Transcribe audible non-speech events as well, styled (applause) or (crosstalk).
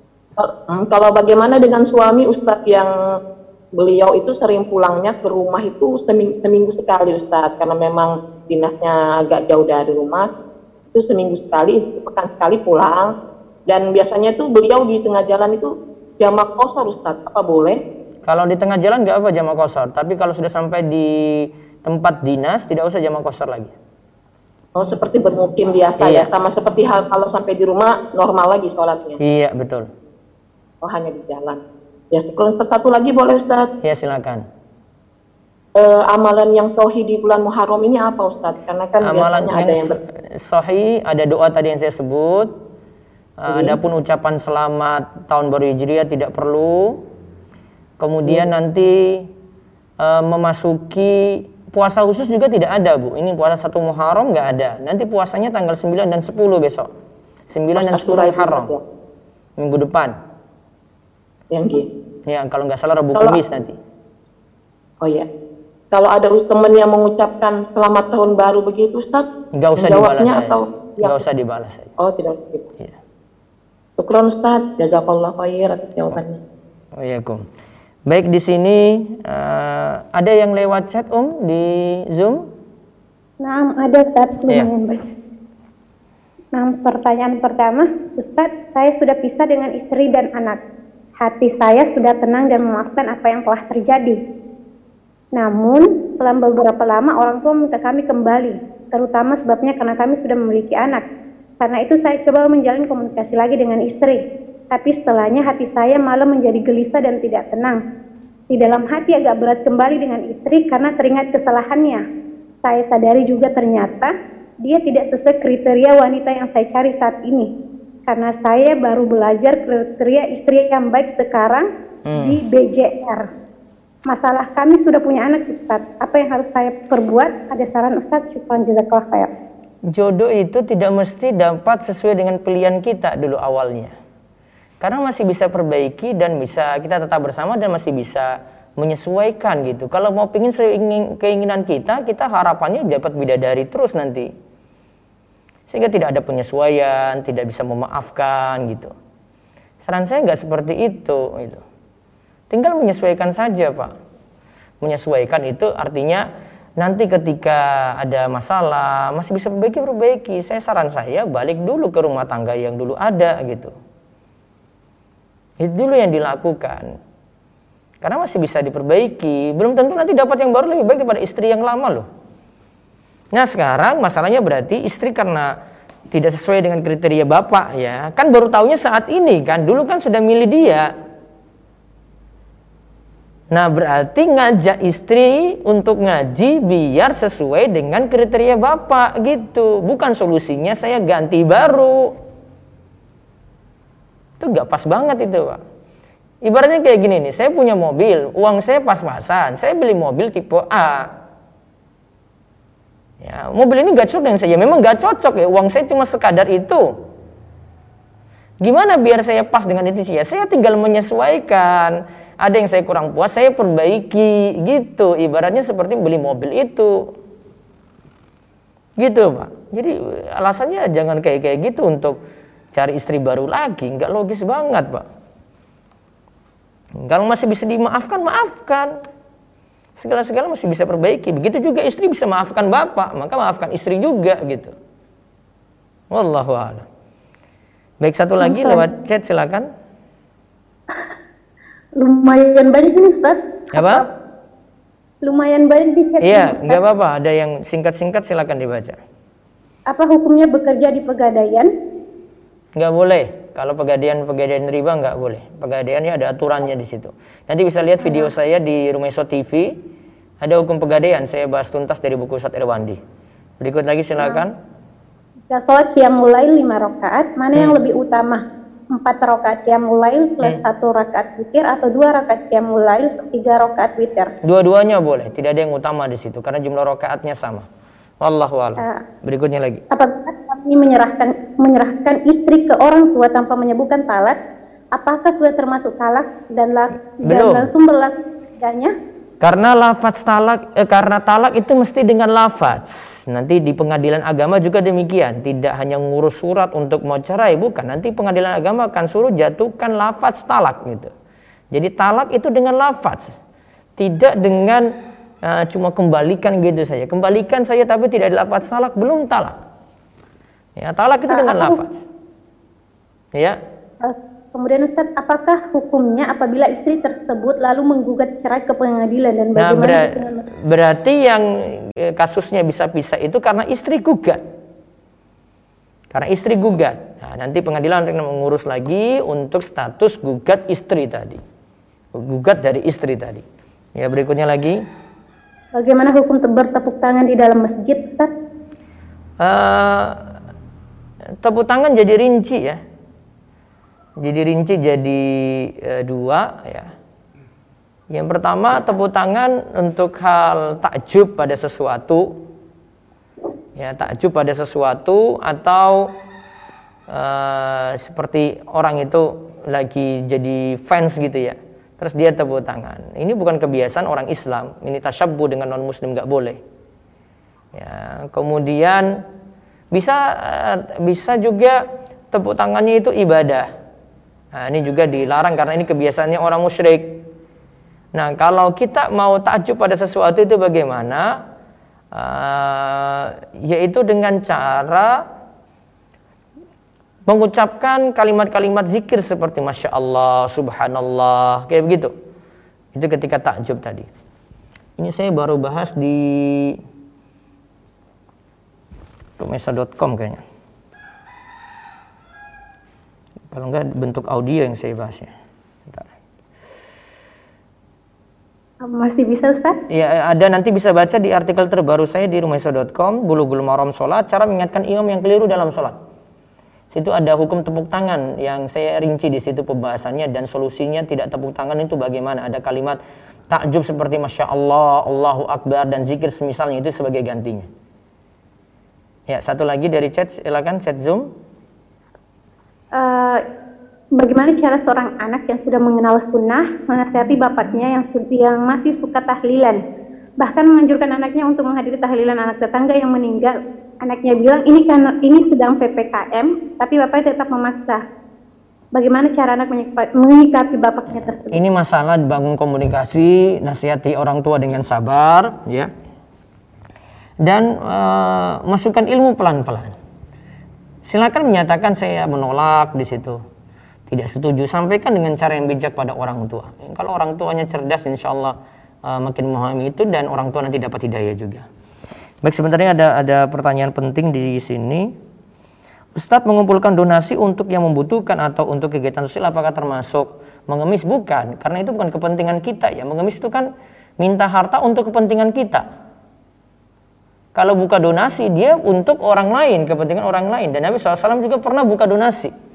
Kal- hmm, Kalau bagaimana dengan suami Ustadz yang beliau itu sering pulangnya ke rumah itu seminggu, seminggu sekali Ustadz karena memang dinasnya agak jauh dari rumah itu seminggu sekali pekan sekali pulang dan biasanya itu beliau di tengah jalan itu jamak kosor Ustadz apa boleh? Kalau di tengah jalan nggak apa jamak kosor, tapi kalau sudah sampai di tempat dinas tidak usah jamak kosor lagi. Oh seperti bermukim biasa Iya. ya sama seperti hal kalau sampai di rumah normal lagi sholatnya Iya, betul. oh hanya di jalan ya kalau satu lagi boleh Ustadz Ya, silakan. Eh, amalan yang sohi di bulan Muharram ini apa Ustadz? Karena kan Amalan biasanya ada yang yang ber... sahih, ada doa tadi yang saya sebut. Uh, Adapun ucapan selamat tahun baru Hijriah tidak perlu. Kemudian nanti uh, memasuki puasa khusus juga tidak ada, Bu. Ini puasa satu Muharram nggak ada. Nanti puasanya tanggal 9 dan 10 besok. 9 dan 10 Ashura itu, Muharram. Ya? Minggu depan. Yang G. Ya, kalau nggak salah Rabu Kamis nanti. Oh ya. Kalau ada teman yang mengucapkan selamat tahun baru begitu Ustadz, Nggak usah dibalas atau ya? Nggak usah dibalas saya. Oh tidak usah. Iya. Syukron Ustadz, jazakallah khair atas jawabannya. Waalaikum. Baik di sini eh, ada yang lewat chat Om di Zoom? Nah, ada Ustaz, Iya. lumayan banyak. Nah, pertanyaan pertama, Ustadz, saya sudah pisah dengan istri dan anak. Hati saya sudah tenang dan memaafkan apa yang telah terjadi. Namun, selama beberapa lama orang tua meminta kami kembali, terutama sebabnya karena kami sudah memiliki anak. Karena itu saya coba menjalin komunikasi lagi dengan istri. Tapi setelahnya hati saya malah menjadi gelisah dan tidak tenang. Di dalam hati agak berat kembali dengan istri karena teringat kesalahannya. Saya sadari juga ternyata dia tidak sesuai kriteria wanita yang saya cari saat ini. Karena saya baru belajar kriteria istri yang baik sekarang di BJR. Masalah kami sudah punya anak Ustadz. Apa yang harus saya perbuat? Ada saran Ustadz? Syukran jazakallah khair. Jodoh itu tidak mesti dapat sesuai dengan pilihan kita dulu awalnya. Karena masih bisa perbaiki dan bisa kita tetap bersama dan masih bisa menyesuaikan gitu. Kalau mau pingin seingin- keinginan kita, kita harapannya dapat bidadari terus nanti. Sehingga tidak ada penyesuaian, tidak bisa memaafkan gitu. Saran saya nggak seperti itu gitu. Tinggal menyesuaikan saja, Pak. Menyesuaikan itu artinya nanti ketika ada masalah masih bisa perbaiki perbaiki. Saya saran saya balik dulu ke rumah tangga yang dulu ada gitu. Itu dulu yang dilakukan. Karena masih bisa diperbaiki. Belum tentu nanti dapat yang baru lebih baik daripada istri yang lama loh. Nah sekarang masalahnya berarti istri karena tidak sesuai dengan kriteria bapak ya. Kan baru taunya saat ini kan. Dulu kan sudah milih dia. Nah berarti ngajak istri untuk ngaji biar sesuai dengan kriteria bapak gitu. Bukan solusinya saya ganti baru. Itu nggak pas banget itu pak. Ibaratnya kayak gini nih, saya punya mobil, uang saya pas-pasan, saya beli mobil tipe A. Ya, mobil ini gak cocok dengan saya, memang gak cocok ya, uang saya cuma sekadar itu. Gimana biar saya pas dengan itu sih? Ya, saya tinggal menyesuaikan. Ada yang saya kurang puas, saya perbaiki gitu. Ibaratnya seperti beli mobil itu. Gitu, Pak. Jadi alasannya jangan kayak kayak gitu untuk cari istri baru lagi, nggak logis banget, Pak. Kalau masih bisa dimaafkan, maafkan. Segala-segala masih bisa perbaiki. Begitu juga istri bisa maafkan bapak, maka maafkan istri juga gitu. Wallahu a'lam. Baik satu lagi lewat chat silakan. (laughs) Lumayan banyak ini Ustaz. Apa? Lumayan banyak di chat Iya, Ustaz. nggak apa-apa. Ada yang singkat-singkat silakan dibaca. Apa hukumnya bekerja di pegadaian? Nggak boleh. Kalau pegadaian-pegadaian riba nggak boleh. Pegadaiannya ada aturannya di situ. Nanti bisa lihat video saya di Rumeso TV. Ada hukum pegadaian. Saya bahas tuntas dari buku Ustadz Irwandi. Berikut lagi silakan. Jika sholat yang mulai lima rakaat, mana Hmm. yang lebih utama? Empat rakaat lail plus Hmm. satu rakaat witir atau dua rakaat lail tiga rakaat witir. Dua-duanya boleh, tidak ada yang utama di situ karena jumlah rakaatnya sama. Wallahu a'lam. Ah. Berikutnya lagi. Apabila kami menyerahkan menyerahkan istri ke orang tua tanpa menyebutkan talak, apakah sudah termasuk talak dan la, dan, sumber lakanya? Karena lafaz talak eh, karena talak itu mesti dengan lafaz. Nanti di pengadilan agama juga demikian, tidak hanya ngurus surat untuk mau cerai, bukan. Nanti pengadilan agama akan suruh jatuhkan lafaz talak gitu. Jadi talak itu dengan lafaz. Tidak dengan eh, cuma kembalikan gitu saja. Kembalikan saya tapi tidak ada lafaz talak, belum talak. Ya, talak itu Ah, dengan lafaz. Ya, Eh, Kemudian Ustaz, apakah hukumnya apabila istri tersebut lalu menggugat cerai ke pengadilan dan Nah, bagaimana bera- dengan- berarti yang eh, kasusnya bisa pisah itu karena istri gugat. Karena istri gugat. Nah, nanti pengadilan akan mengurus lagi untuk status gugat istri tadi. Gugat dari istri tadi. Ya, berikutnya lagi. bagaimana hukum te- bertepuk tangan di dalam masjid Ustaz? eh tepuk tangan jadi rinci ya. Jadi rinci jadi eh, dua ya. Yang pertama tepuk tangan untuk hal takjub pada sesuatu. Ya, takjub pada sesuatu atau eh, seperti orang itu lagi jadi fans gitu ya. Terus dia tepuk tangan. Ini bukan kebiasaan orang Islam. Ini tasyabbu dengan non muslim nggak boleh. Ya, kemudian bisa eh, bisa juga tepuk tangannya itu ibadah. Nah, ini juga dilarang karena ini kebiasaannya orang musyrik. Nah, kalau kita mau takjub pada sesuatu itu bagaimana? Eh, yaitu dengan cara mengucapkan kalimat-kalimat zikir seperti masya Allah, subhanallah, kayak begitu. Itu ketika takjub tadi. Ini saya baru bahas di rumesa.com kayaknya. Kalau enggak bentuk audio yang saya bahasnya. Bentar. Masih bisa Ustaz? Ya, ada nanti bisa baca di artikel terbaru saya di rumesa.com, bulu-bulu maram sholat, cara mengingatkan imam yang keliru dalam sholat. Situ ada hukum tepuk tangan yang saya rinci di situ pembahasannya dan solusinya tidak tepuk tangan itu bagaimana. Ada kalimat takjub seperti Masya Allah, Allahu Akbar dan zikir semisalnya itu sebagai gantinya. Ya, satu lagi dari chat, silakan chat Zoom. Eh, bagaimana cara seorang anak yang sudah mengenal sunnah menasihati bapaknya yang yang masih suka tahlilan bahkan menganjurkan anaknya untuk menghadiri tahlilan anak tetangga yang meninggal anaknya bilang ini karena ini sedang ppkm tapi bapaknya tetap memaksa bagaimana cara anak menyikapi, bapaknya tersebut Ini masalah bangun komunikasi, nasihati orang tua dengan sabar, ya. Dan eh, masukkan ilmu pelan-pelan. Silakan menyatakan saya menolak di situ. Tidak setuju, sampaikan dengan cara yang bijak pada orang tua. Kalau orang tuanya cerdas, insya Allah eh, makin memahami itu dan orang tua nanti dapat hidayah juga. Baik, sebenarnya ada ada pertanyaan penting di sini. Ustadz mengumpulkan donasi untuk yang membutuhkan atau untuk kegiatan sosial apakah termasuk mengemis? Bukan, karena itu bukan kepentingan kita ya. Mengemis itu kan minta harta untuk kepentingan kita. Kalau buka donasi dia untuk orang lain, kepentingan orang lain. Dan Nabi SAW juga pernah buka donasi.